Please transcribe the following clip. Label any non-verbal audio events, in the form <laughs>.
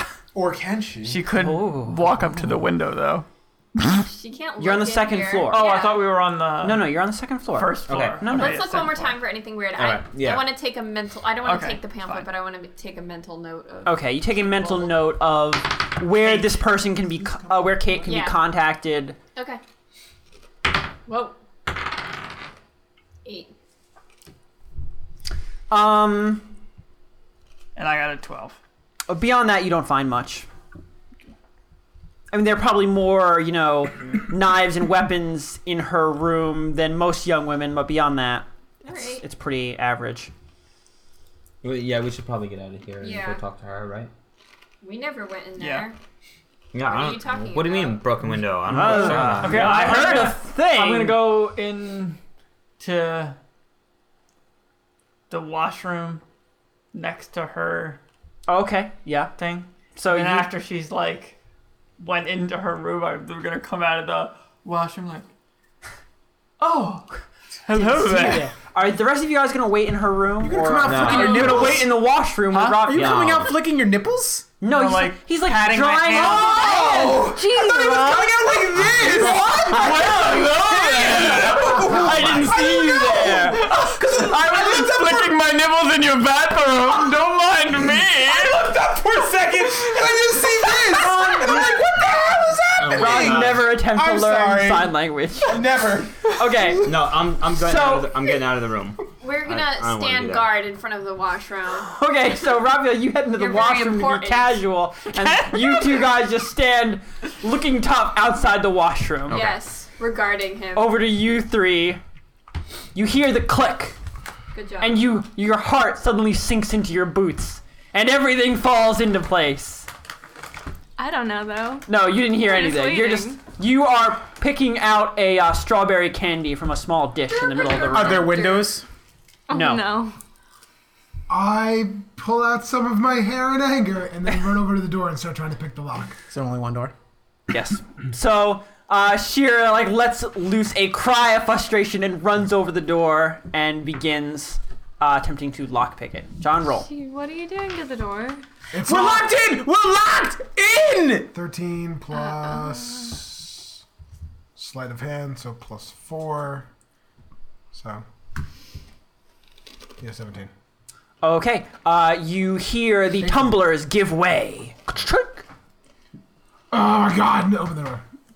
Or can she? She could Oh. walk up to the window though. She can't. You're on look the in second here. floor. Oh, I Yeah. thought we were on the No, no, you're on the second floor. first floor. Okay. No, no. Let's look one more time for anything weird. I, Alright, yeah. I want to take a mental. I don't want to Okay, take the pamphlet, fine. but I want to take a mental note of. Okay, you take a mental note of where this person can be, uh, where Kate can Yeah. be contacted. Okay. Whoa. Eight. Um, uh, and I got a 12. beyond that, you don't find much. I mean, there are probably more, you know, knives and weapons in her room than most young women, but beyond that, All it's, right. it's pretty average. Well, yeah, we should probably get out of here and Yeah. go talk to her, right? We never went in Yeah. there. Yeah. What are you talking What do you about? mean broken window? I'm Uh, not sure. okay, I I heard heard a it. thing. I'm gonna go in to the washroom next to her Okay, yeah. thing. So and you, after she's like went into her room, I'm they're gonna come out of the washroom like, oh, hello there. are the rest of you guys gonna wait in her room? You're gonna come out No. flicking your You're nipples? gonna wait in the washroom with Huh? Rob. Are you Yeah. coming out flicking your <laughs> nipples? No, No, he's like, like, he's like patting my drying hand. off. Jeez, Rob. Coming out like this? I didn't see you there. I was just flicking my nipples in your bathroom. Don't mind <laughs> me. I looked up for a second. And I just see this. and <laughs> I'm like, what the hell is happening? Rob, Yeah. never attempt to I'm learn sorry. sign language. Never. Okay, No, I'm I'm going So- out of the, I'm getting out of the room. We're gonna I don't wanna do stand that. guard in front of the washroom. okay. So Robbie, you head into the You're very washroom. You're important. casual, and you two guys just stand looking tough outside the washroom. Yes, regarding him. Oh, Over to you three. You hear the click. Good job. and you your heart suddenly sinks into your boots and everything falls into place I don't know though. no you didn't hear I'm just anything you're just waiting. you are picking out a uh, strawberry candy from a small dish in the middle of the room Are there windows? Oh, No. No. I pull out some of my hair in anger and then run over to the door and start trying to pick the lock. Is there only one door? yes so uh, Shira like lets loose a cry of frustration and runs over the door and begins uh, attempting to lockpick it. John, roll. Gee, What are you doing to the door? It's We're locked. locked in. We're locked in. 13 plus sleight of hand, so plus 4. So. Yeah, 17. Okay. Uh, you hear the tumblers give way. Oh my god, open the door.